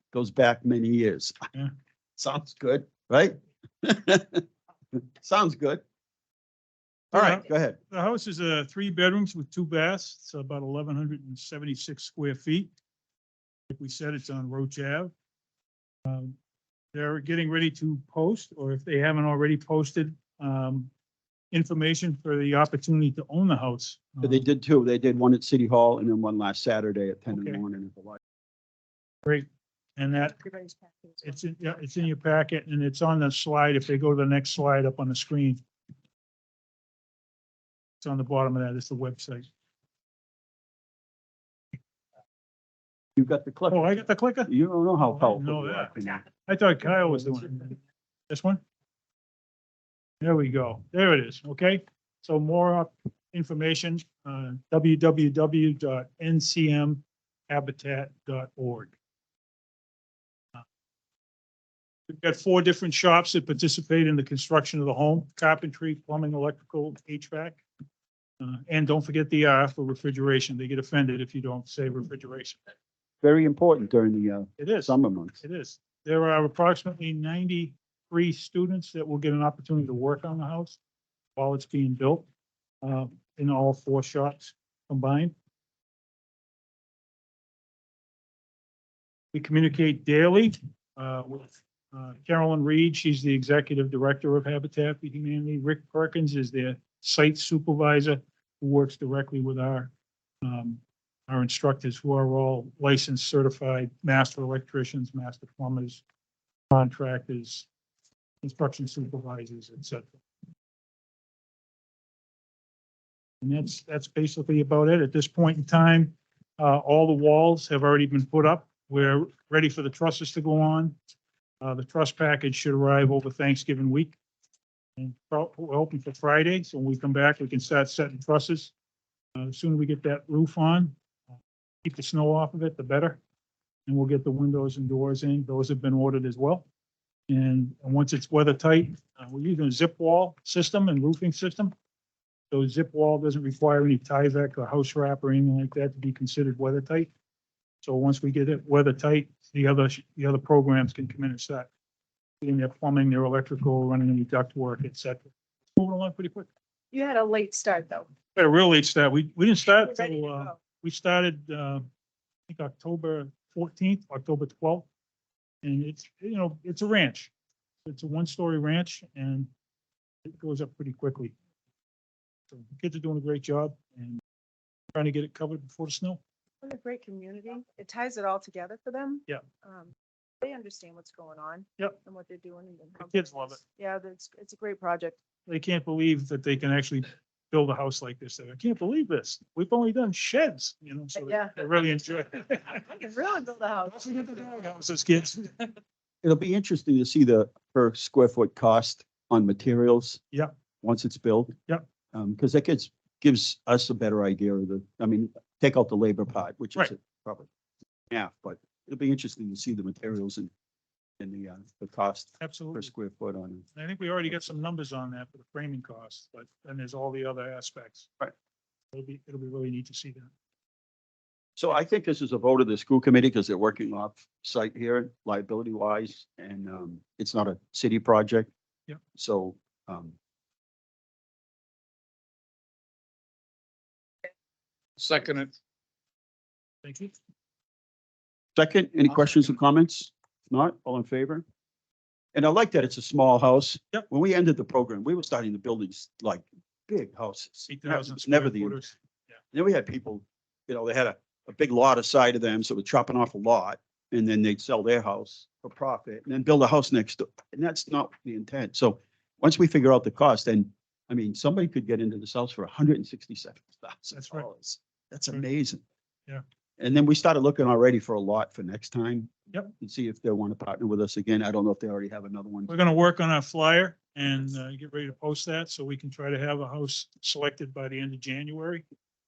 Goes back many years. Yeah. Sounds good, right? Sounds good. All right, Yeah. go ahead. the house is uh three bedrooms with two baths. It's about eleven hundred and seventy-six square feet. Like we said, it's on Roach Ave. Um, They're getting ready to post, or if they haven't already posted, um, information for the opportunity to own the house. They Um, did two. They did one at City Hall and then one last Saturday at ten in the Okay. morning at the light. And that Everybody's packet as well. It's in, yeah, it's in your packet and it's on the slide. If they go to the next slide up on the screen. It's on the bottom of that. It's the website. You got the clip. Oh, I got the clicker? You don't know Oh, how I powerful. know you are, that. can you? I thought Kyle was doing it. This one? There we go. There it is. Okay. So more up- information, uh, www.ncmhabitat.org. We've got four different shops that participate in the construction of the home, carpentry, plumbing, electrical, HVAC. Uh, and don't forget the R for refrigeration. They get offended if you don't say refrigeration. Very important during the uh, It is. summer months. It is. There are approximately ninety-three students that will get an opportunity to work on the house while it's being built, uh, in all four shops combined. We communicate daily, uh, with uh, Carolyn Reed. She's the executive director of Habitat for Humanity. Rick Perkins is their site supervisor who works directly with our, um, our instructors who are all licensed, certified, master electricians, master plumbers, contractors, construction supervisors, et cetera. And that's, that's basically about it. At this point in time, uh, all the walls have already been put up. We're ready for the trusses to go on. Uh, the truss package should arrive over Thanksgiving week. And pro- we're hoping for Friday, so when we come back, we can start setting trusses. Uh, as soon as we get that roof on, keep the snow off of it, the better. And we'll get the windows and doors in. Those have been ordered as well. And and once it's weather tight, uh, we're using a zip wall system and roofing system. So zip wall doesn't require any Tyvek or house wrap or anything like that to be considered weather tight. So once we get it weather tight, the other, sh- the other programs can come in and start getting their plumbing, their electrical, running any duct work, et cetera. Moving along pretty quick. You had a late start, though. But really, it's that, we, we didn't start We're ready till, to uh, go. we started, uh, I think October fourteenth, October twelfth. And it's, you know, it's a ranch. It's a one-story ranch and it goes up pretty quickly. So the kids are doing a great job and trying to get it covered before the snow. What a great community. It ties it all together for them. Yeah. Um, They understand what's going on. Yep. And what they're doing. and how kids good love is. Yeah, that's, it's a great project. They can't believe that they can actually build a house like this. They're like, I can't believe this. We've only done sheds, you know, so Yeah. they really enjoy. it. I can really build a house. Don't forget the doghouses, kids. It'll be interesting to see the per square foot cost on materials. Yep. Once it's built. Yep. Um, because that gets, gives us a better idea of the, I mean, take out the labor part, which is Right. a- probably half, but it'll be interesting to see the materials and, and the, uh, the cost per Absolutely. square foot on. And I think we already got some numbers on that for the framing costs, but then there's all the other aspects. Right. It'll be, it'll be really neat to see that. So I think this is a vote of the school committee because they're working off site here liability wise and, um, it's not a city project. Yep. So, um, Second it. Thank you. Second, any I'll questions or comments? If not, all in favor? And I like that it's a small house. Yep. When we ended the program, we were starting to build these like big houses. Eight That thousand. was Never the, footers. then we had people, you know, they had a, a big lot aside of them, so we're chopping off a lot. And then they'd sell their house for profit and then build a house next door. And that's not the intent. So once we figure out the cost, then, I mean, somebody could get into this house for hundred and sixty-seven thousand That's right. dollars. That's Right. amazing. Yeah. And then we started looking already for a lot for next time. Yep. And see if they want to partner with us again. I don't know if they already have another one. We're gonna work on our flyer and uh, get ready to post that so we can try to have a house selected by the end of January.